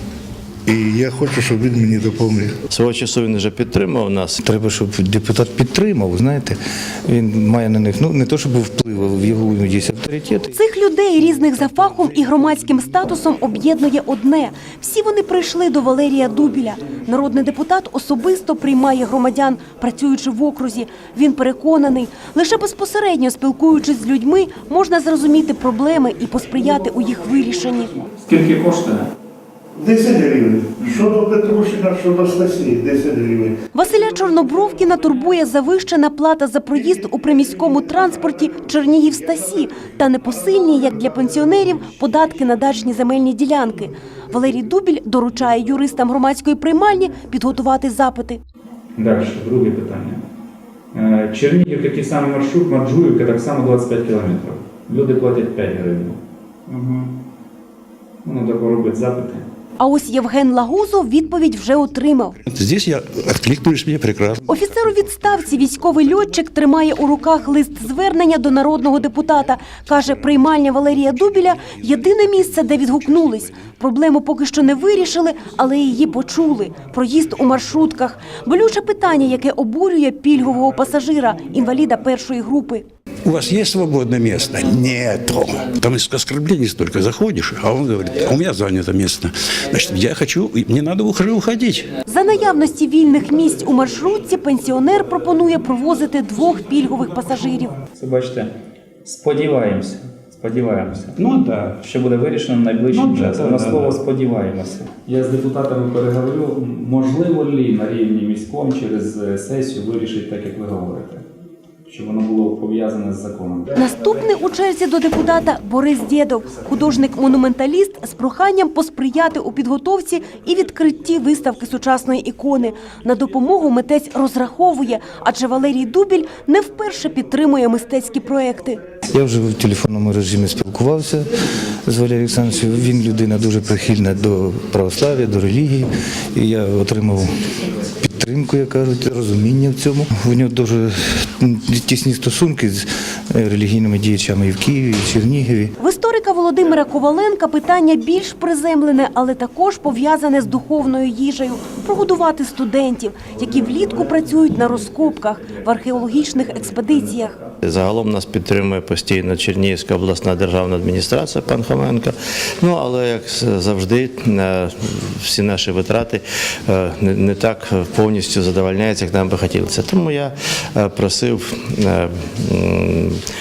І я хочу, щоб він мені допоміг. Свого часу він вже підтримав нас. Треба, щоб депутат підтримав. Знаєте, він має на них ну не то, щоб вплив, в його є авторитет. Цих людей різних за фахом і громадським статусом об'єднує одне: всі вони прийшли до Валерія Дубіля. Народний депутат особисто приймає громадян, працюючи в окрузі. Він переконаний, лише безпосередньо спілкуючись з людьми, можна зрозуміти проблеми і посприяти у їх вирішенні. Скільки коштує? 10 гривень. Щодо Петрушина, щодо Стасі, 10 гривень. Василя Чорнобровкіна турбує завищена плата за проїзд у приміському транспорті Чернігів Стасі та непосильні, як для пенсіонерів, податки на дачні земельні ділянки. Валерій Дубіль доручає юристам громадської приймальні підготувати запити. Далі, друге питання. Е, Чернігів такий самий маршрут, Марджуївка так само 25 кілометрів. Люди платять 5 гривень. Угу. Ну, треба робити запити. А ось Євген Лагузов відповідь вже отримав. Здесь я откликнулись мне прекрасно. Офіцер у відставці військовий льотчик тримає у руках лист звернення до народного депутата. Каже, приймальня Валерія Дубіля єдине місце, де відгукнулись. Проблему поки що не вирішили, але її почули. Проїзд у маршрутках. Болюче питання, яке обурює пільгового пасажира, інваліда першої групи. У вас есть свободное место? Нету. Там из оскорблений столько заходишь, а он говорит, а у меня занято место. Значит, я хочу, мне надо уже уходить. За наявності вільних місць у маршрутці пенсіонер пропонує провозити двох пільгових пасажирів. Це бачите, сподіваємося. Сподіваємося. Ну да. Що буде вирішено найближчим Ну, часом. На слово да. сподіваємося. Я з депутатами переговорю, можливо лі на рівні міськом через сесію вирішить так, як ви говорите. Щоб воно було пов'язане з законом. Наступний у черзі до депутата Борис Дєдов, художник-монументаліст з проханням посприяти у підготовці і відкритті виставки сучасної ікони. На допомогу митець розраховує, адже Валерій Дубіль не вперше підтримує мистецькі проекти. Я вже в телефонному режимі спілкувався з Валерієм Олександровичем. Він людина дуже прихильна до православ'я, до релігії. І я отримав підтримку, як кажуть, розуміння в цьому. У нього дуже тісні стосунки з релігійними діячами і в Києві, і в Чернігові. В Володимира Коваленка питання більш приземлене, але також пов'язане з духовною їжею прогодувати студентів, які влітку працюють на розкопках в археологічних експедиціях. Загалом нас підтримує постійно Чернігівська обласна державна адміністрація пан Хоменко. Ну але як завжди, е, всі наші витрати е, не, так повністю задовольняються, як нам би хотілося. Тому я е, просив